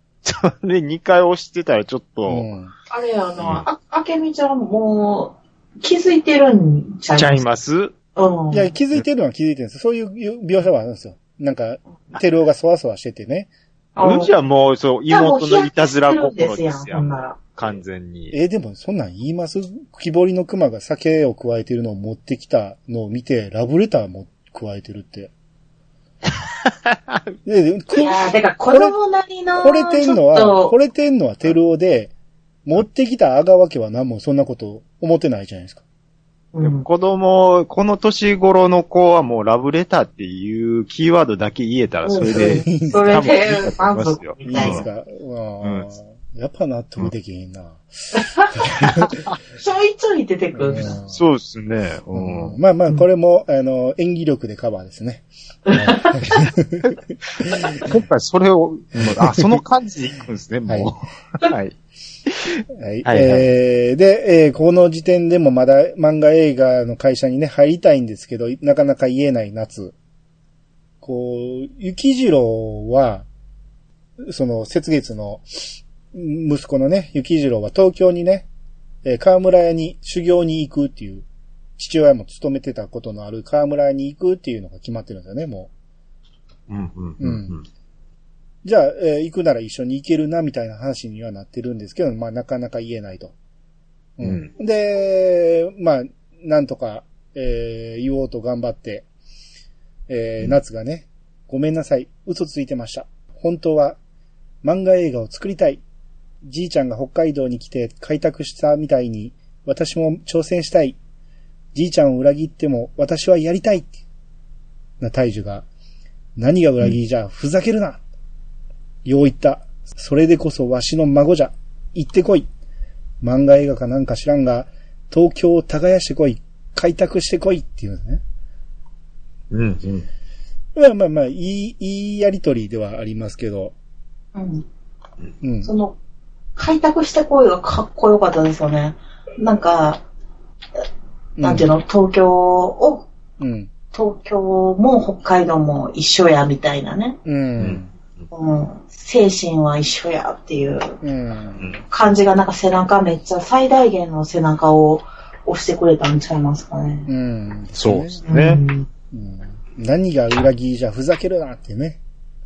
それ二回押してたらちょっうと、ん。あれやな、あ、あけみちゃんも気づいてるんちゃいますちゃいますうん。いや、気づいてるのは気づいてるんです。そういう描写はあるんですよ。なんか、テルオがそわそわしててね。うんうんじゃもう、そう、いやもう妹のいたずらヒヤ心ヒヤでしてするんですやん、ほんよ。なら。完全に。え、でもそんなん言います木彫りの熊が酒を加えてるのを持ってきたのを見て、ラブレターも加えてるって。で、でくいやー、てか子供なりの、惚れてんのちは、ょ惚っれてんのはテルオで、持ってきた阿川家は何もそんなこと思ってないじゃないですか。うでもん。子供、この年頃の子はもうラブレターっていうキーワードだけ言えたらそれで、それで多満分いいと思います足よいみいたでいなす。かうんうんやっぱ納得できへんな。ちょいちょい出てくるな。うんそうですね。ううんん。まあまあ、これも、あの、演技力でカバーですね。今回それを、うんあ、その感じでいくんですね、もう。はい。はい。はいはいえーで、えーこの時点でもまだ漫画映画の会社にね、入りたいんですけど、なかなか言えない夏。こう、雪次郎は、その、雪月の息子のね、雪次郎は東京にね、えー河村屋に修行に行くっていう、父親も勤めてたことのある河村屋に行くっていうのが決まってるんですよね、もう。うん、うん、うん。じゃあ、えー行くなら一緒に行けるな、みたいな話にはなってるんですけど、まあ、なかなか言えないと。で、まあ、なんとか、えー言おうと頑張って、えーうん夏がね、ごめんなさい、嘘ついてました。本当は、漫画映画を作りたい。じいちゃんが北海道に来て開拓したみたいに、私も挑戦したい。じいちゃんを裏切っても、私はやりたい。な、大樹が、何が裏切りじゃ、ふざけるな。よう言った。それでこそわしの孫じゃ。行ってこい。漫画映画かなんか知らんが、東京を耕してこい。開拓してこいっていうんですね。うん、うん。まあまあまあ、いい、いいやりとりではありますけど。うん。うん。その、開拓してこいがかっこよかったですよね。なんか、なんていうの、東京を、うん。東京も北海道も一緒や、みたいなね。ううんん。うん。精神は一緒や、っていううん。感じが、なんか背中めっちゃ最大限の背中を押してくれたんちゃいますかね。うん。そうですうね。んうん。何が裏切りじゃふざけるなってね。